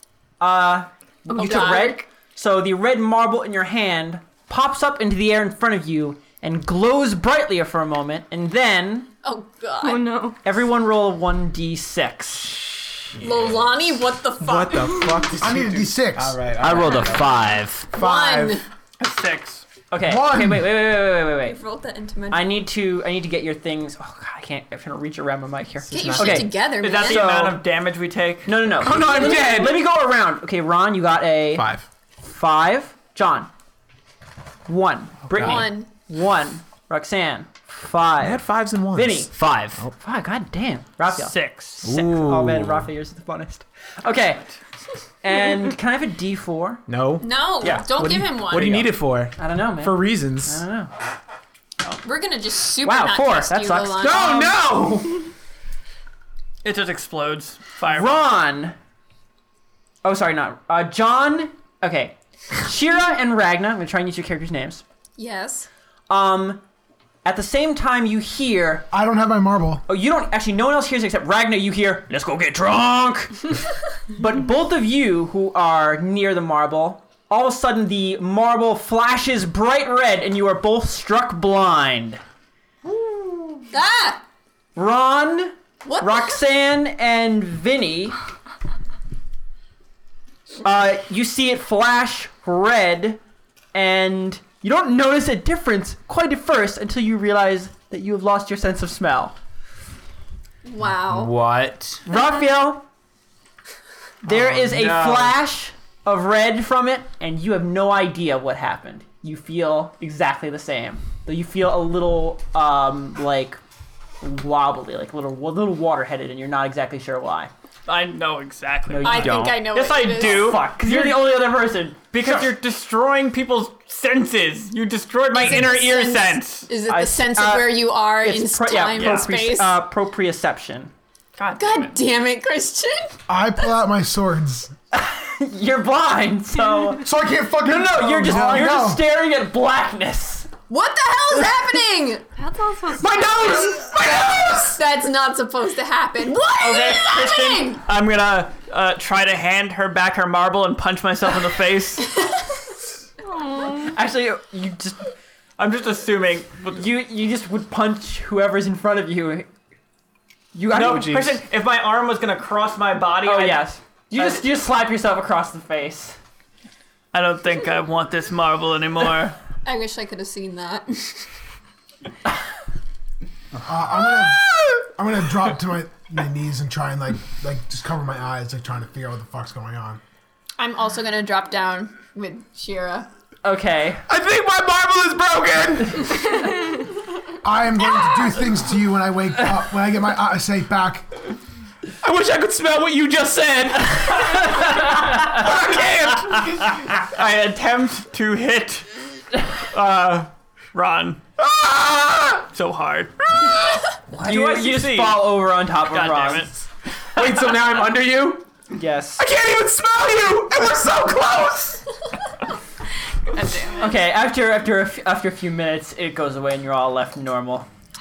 uh, you took God. red. So the red marble in your hand pops up into the air in front of you and glows brightly for a moment, and then Oh God, Oh no. everyone roll a 1d6. Lolani, what the What fuck? the fuck? Did I you need a do? D6. All right, I rolled a five. One. five. Six. Okay. One. Okay, wait, wait, wait, wait, wait, wait, wait. I've rolled that into my. I need to I need to get your things. Oh god, I can't I'm trying to reach around my mic here. Get your shit okay. together, man. Is that the So- amount of damage we take? No, no, no. Oh no, I'm dead. Let me go around. Okay, Ron, you got a Five. five. John. One. Brittany. One. One. Roxanne. I Five. had fives and ones. Vinny. Five. Five. God damn. Raphael. Six. Six. Oh man, Raphael, yours is the funnest. Okay. And can I have a D four? No. No, Yeah. don't What do give you- him one. What do you need it for? I don't know, man. For I reasons. don't know. We're gonna just super Wow, not four. trust That you, sucks. Lolani. No, no. It just explodes. Fire. Ron. Oh, sorry, not uh, John. Okay, Shira and Ragna. I'm gonna try and use your characters' names. Yes. Um, at the same time, you hear. I don't have my marble. Oh, you don't actually. No one else hears except Ragna. You hear. Let's go get drunk. but both of you who are near the marble, all of a sudden the marble flashes bright red, and you are both struck blind. Ah, Ron, what? the- Roxanne and Vinny, uh, you see it flash red, and you don't notice a difference quite at first until you realize that you have lost your sense of smell. Wow. What? Raphael, there is a no. flash of red from it, and you have no idea what happened. You feel exactly the same, though you feel a little um, like wobbly, like a little a little water-headed, and you're not exactly sure why. I know exactly. No, you what- I don't. think I know. Yes, what it I is. do. Fuck, because you're the only other person. Because you're destroying people's senses. You destroyed my inner the ear sense- sense. Is it the I- sense of uh, where you are in It's pro- yeah, time and propri- space? uh, proprioception. God, damn God it. damn it, Christian! I pull out my swords. You're blind, so So I can't fucking. no, no, you're just Oh, you're no. just staring at blackness. What the hell is happening? That's all supposed to My nose, my nose. That's not supposed to happen. What is Okay, happening? Kristen, I'm gonna uh, try to hand her back her marble and punch myself in the face. Actually, you just I'm just assuming. but- you you just would punch whoever's in front of you. You I No, mean, Kristen, if my arm was gonna cross my body, Oh I, yes, you just you just slap yourself across the face. I don't think I want this marble anymore. I wish I could have seen that. Uh, I'm gonna. I'm gonna drop to my, my knees and try and like like just cover my eyes, like trying to figure out what the fuck's going on. I'm also gonna drop down with Shira. Okay, I think my marble is broken. I am going to do things to you when I wake up, when I get my eyesight back. I wish I could smell what you just said. I I attempt to hit uh, Ron can't. so hard. you, I you just succeed? fall over on top of God Ron. damn it. Wait, so now I'm under you? Yes. I can't even smell you, and we're so close. Okay. After after a f- after a few minutes, it goes away and you're all left normal.